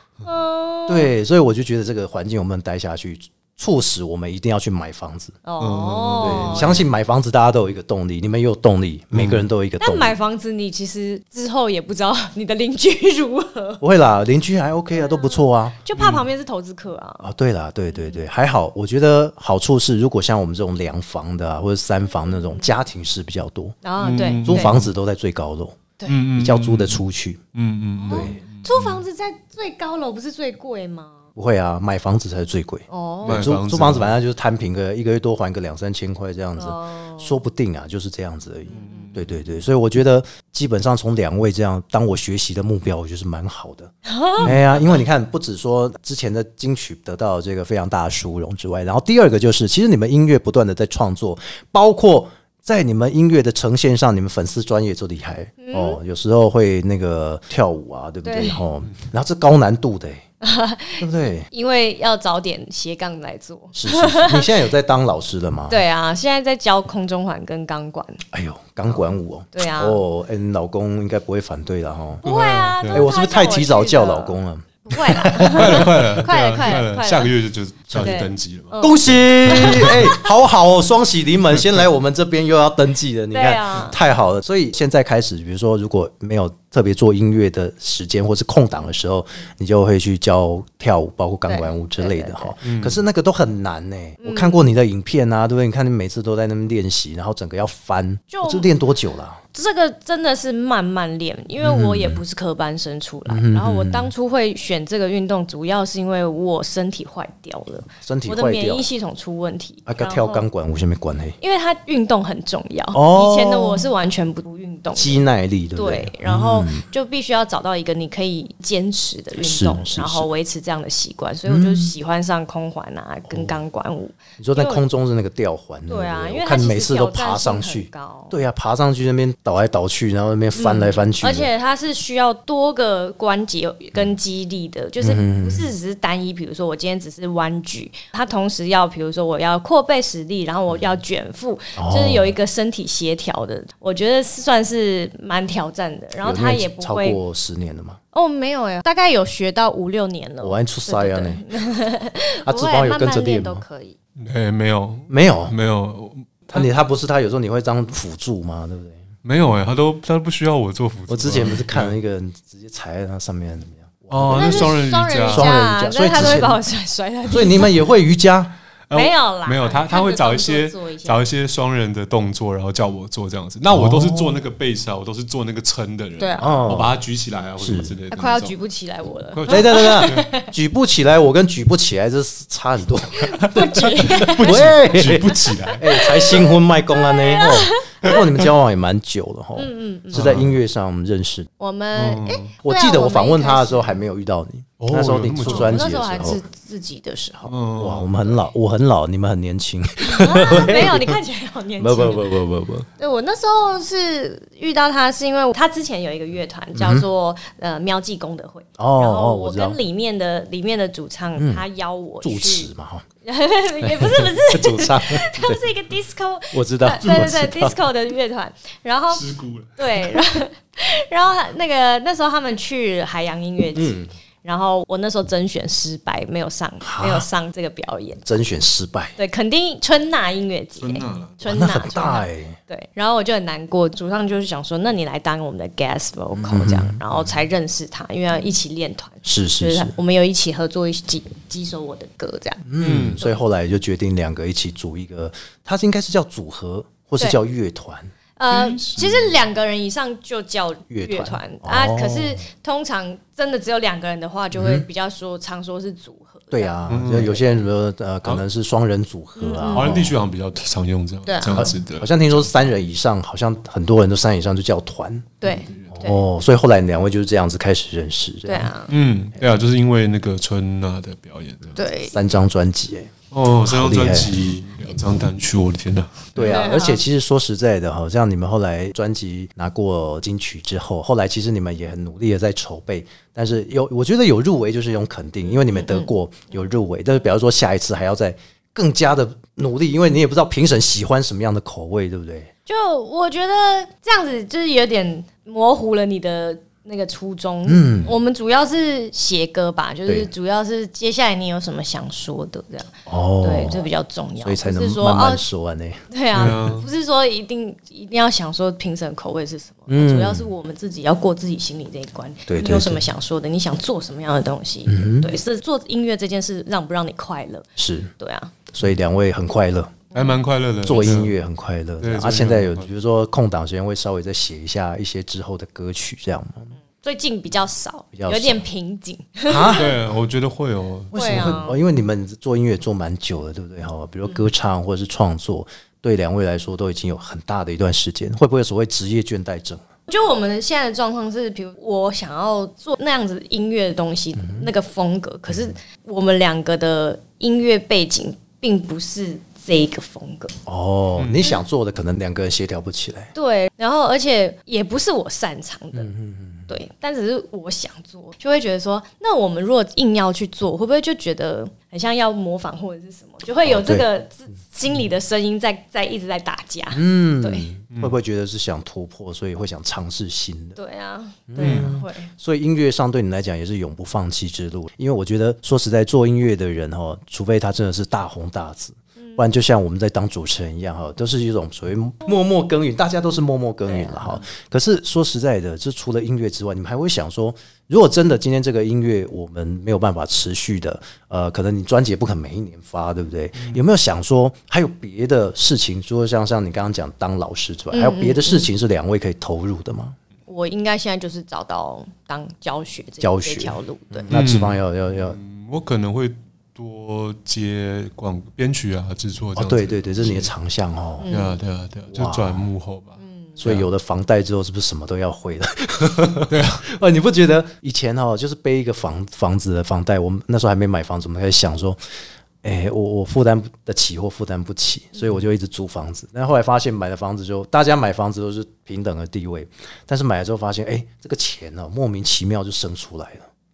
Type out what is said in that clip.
哦对，所以我就觉得这个环境我们待下去，促使我们一定要去买房子。哦对，，相信买房子大家都有一个动力，你们也有动力，每个人都有一个但动力。买房子，你其实之后也不知道你的邻居如何，不会啦，邻居还 OK 啊，都不错啊。就怕旁边是投资客啊。啊，对啦，对对对，还好。我觉得好处是，如果像我们这种两房的、啊、或者三房那种家庭式比较多，然后对，嗯租房子都在最高楼，嗯比较租得出去。嗯嗯嗯，对租房子在最高楼不是最贵吗？不会啊，买房子才是最贵。哦，买租房租子啊房子反正就是摊平个一个月多还个两三千块这样子，哦嗯说不定啊就是这样子而已。对对对，所以我觉得基本上从两位这样当我学习的目标，我觉得是蛮好 的。哎呀，因为你看，不止说之前的金曲得到这个非常大的殊荣之外，然后第二个就是，其实你们音乐不断的在创作，包括。在你们音乐的呈现上，你们粉丝专业就厉害、哦，有时候会那个跳舞啊，对不对？嗯对哦，然后这高难度 的、哎对不对？因为要早点斜杠来做。是是是，你现在有在当老师了吗？，对啊，现在在教空中环跟钢管。哎呦，钢管舞哦。对啊哦，哎，你老公应该不会反对了哈。不会啊，对都哎，我是不是太提早叫他老我去的？公了？不会啦， 快了快了对 快了啊快了快了下个月就就就要去对登记了嘛。恭喜！嗯哎，好好哦，双喜临门。先来我们这边又要登记了，你对看、啊太好了。所以现在开始，比如说如果没有特别做音乐的时间或是空档的时候，你就会去教跳舞，包括钢管舞之类的哈。可是那个都很难呢、嗯我看过你的影片啊，对不对？你看你每次都在那边练习，然后整个要翻，就这练多久了啊？这个真的是慢慢练，因为我也不是科班生出来。嗯然后我当初会选这个运动，主要是因为我身体坏掉了，身体我坏的掉。免疫系统出问题。啊，跟然后跳钢管舞什么关系？因为它运动很重要。哦以前的我是完全不运动的，肌嗯耐力，对不对？对，然后就必须要找到一个你可以坚持的运是动，是然是嗯后维持这样的习惯，所以我就喜欢上空环啊，哦跟钢管舞。你说在空中是那个吊环，对啊，因不为嗯我它看其你实每次都挑战爬性上很去，高。嗯对啊，爬上去那边倒来倒去，然后那边翻来翻去的，而且它是需要多个关节跟肌力嗯的，就是不是只是单一。比如说我今天只是弯举，它同时要，比如说我要扩背实力，然后我要卷腹，哦就是有一个身体协调的。我觉得算是蛮挑战的。然后有它那也不超会过十年了嘛，哦，没有哎，大概有学到五六年了。我按出塞啊对呢对， 啊，不子会邦有慢跟着慢练都吗？可以。哎，没有没有，没有他你他不是他有时候你会当辅助吗？对不对？没有哎，他都他都不需要我做辅助啊。我之前不是看了一个人直接踩在他上面怎么样？哦，那但是双人瑜双人伽瑜双人瑜伽啊所以但他之都会前把我甩甩下去。所以你们也会瑜伽？呃没有啦没有，他看他着会找一些动作做一下找一些双人的动作，然后叫我做这样子。那我都是做那个背式啊，我都是做那个撑的人，对啊，哦我把它举起来啊，或者什么之类的那他种。快要举不起来我了，快要举， 对对对对， 举不起来，我跟举不起来这是差很多。不举。 对，。举不起来哎、才新婚卖公安呢。啊哦，不过你们交往也蛮久了哈，嗯嗯，是在音乐上认识的。我们哎，我对啊记得我我们访问他的时候一开始还没有遇到你，哦那时候你有那么出久专辑那的时时候还候是，自己的时候，嗯哇，我们很老，我很老，你们很年轻。 啊没有，你看起来好年轻。不不不不，对我那时候是遇到他，是因为他之前有一个乐团叫做呃喵记功德会，哦然后哦我我知道跟里面的里面的主唱他邀我主去，持嘛哈， 也不是不是，主唱，他们 对，啊是一个 disco，我知道，对对对我知道 disco 的乐团，然后失顾了，对， 然后然后那个那时候他们去海洋音乐季，然后我那时候甄选失败，没有上没有上这个表演。甄选失败，对，肯定春娜音乐节，春娜啦哇春那娜很春 娜大哎，对，然后我就很难过，主唱就是想说，那你来当我们的 guest vocal 这样，然后才认识他，因为要一起练团，是就是是啊是他，我们有一起合作，一起几首我的歌这样。嗯，所以后来就决定两个一起组一个，他应该是叫组合或是对叫乐团，呃，其实两个人以上就叫乐乐团团啊哦。嗯可是通常真的只有两个人的话，就会比较说常说是组合。对啊，就有些人什么呃，可能是双人组合哦啊，华人地区好像比较常用这样对啊这样子的好，像听说三人以上，好像很多人都三人以上就叫团对对哦，所以后来你两位就是这样子开始认识，这对样，啊，嗯，对啊，就是因为那个春娜的表演这样，对三张专辑，哎，哦，这好张厉害专辑两张单曲，我的天哪！对啊对啊，而且其实说实在的，好像你们后来专辑拿过金曲之后，后来其实你们也很努力的在筹备，但是有我觉得有入围就是一种肯定，因为你们得过嗯有入围，但是比方说下一次还要再更加的努力，因为你也不知道评审喜欢什么样的口味，对不对？就我觉得这样子就是有点模糊了你的那个初衷。嗯，我们主要是写歌吧，就是对主要是接下来你有什么想说的这样，哦，对，这比较重要。所以才不能是说慢慢哦，说完呢、对啊，不是说一定一定要想说评审口味是什么，主要是我们自己要过自己心里这一关。嗯对你对有什对嗯么想说的？你想做什么样的东西？对，是做音乐这件事让不让你快乐？是，对啊，所以两位很快乐，还蛮快乐的，做音乐很快乐对的，做啊，音乐现在很有快乐比如说空档时间会稍微再写一下一些之后的歌曲，这样吗？最近比较少，比较有点瓶颈。啊，对，我觉得会哦，为什么会啊嗯会？哦，因为你们做音乐做蛮久了，对不对？哈，比如歌唱或者是创作，对两位来说都已经有很大的一段时间，会不会有所谓职业倦怠症？就我们现在的状况是，比如我想要做那样子音乐的东西，那个风格，可嗯是我们两个的音乐背景并不是这一个风格，哦，你想做的可能两个人协调不起来，对，然后而且也不是我擅长的，嗯对，但只是我想做，就会觉得说，那我们如果硬要去做，会不会就觉得很像要模仿或者是什么，就会有哦这个自心里的声音在在一直在打架，嗯，对会不会觉得是想突破，所以会想尝试新的？对啊，对嗯啊，会，所以音乐上对你来讲也是永不放弃之路，因为我觉得说实在，做音乐的人哈，除非他真的是大红大紫。不然就像我们在当主持人一样哈，都是一种所谓默默耕耘，大家都是默默耕耘了哈。可是说实在的，就除了音乐之外，你们还会想说，如果真的今天这个音乐我们没有办法持续的，呃，可能你专辑也不可能每一年发，对不对？有没有想说还有别的事情，除了像像你刚刚讲当老师之外，还有别的事情是两位可以投入的吗？我应该现在就是找到当教学这教学嗯这条路，对。那志方要要要嗯我可能会多接广编曲啊、制作这哦，样子。对对对，这是你的长项哦。对啊，对啊，对啊，就转幕后吧。嗯所以有了房贷之后，是不是什么都要会 了？对啊， 哦，你不觉得以前哦，就是背一个房房子的房贷，我们那时候还没买房子，我们开始想说，哎、我我负担得起或负担不起，嗯所以我就一直租房子。但后来发现买了房子之后，大家买房子都是平等的地位，但是买了之后发现，哎、这个钱哦，莫名其妙就生出来了。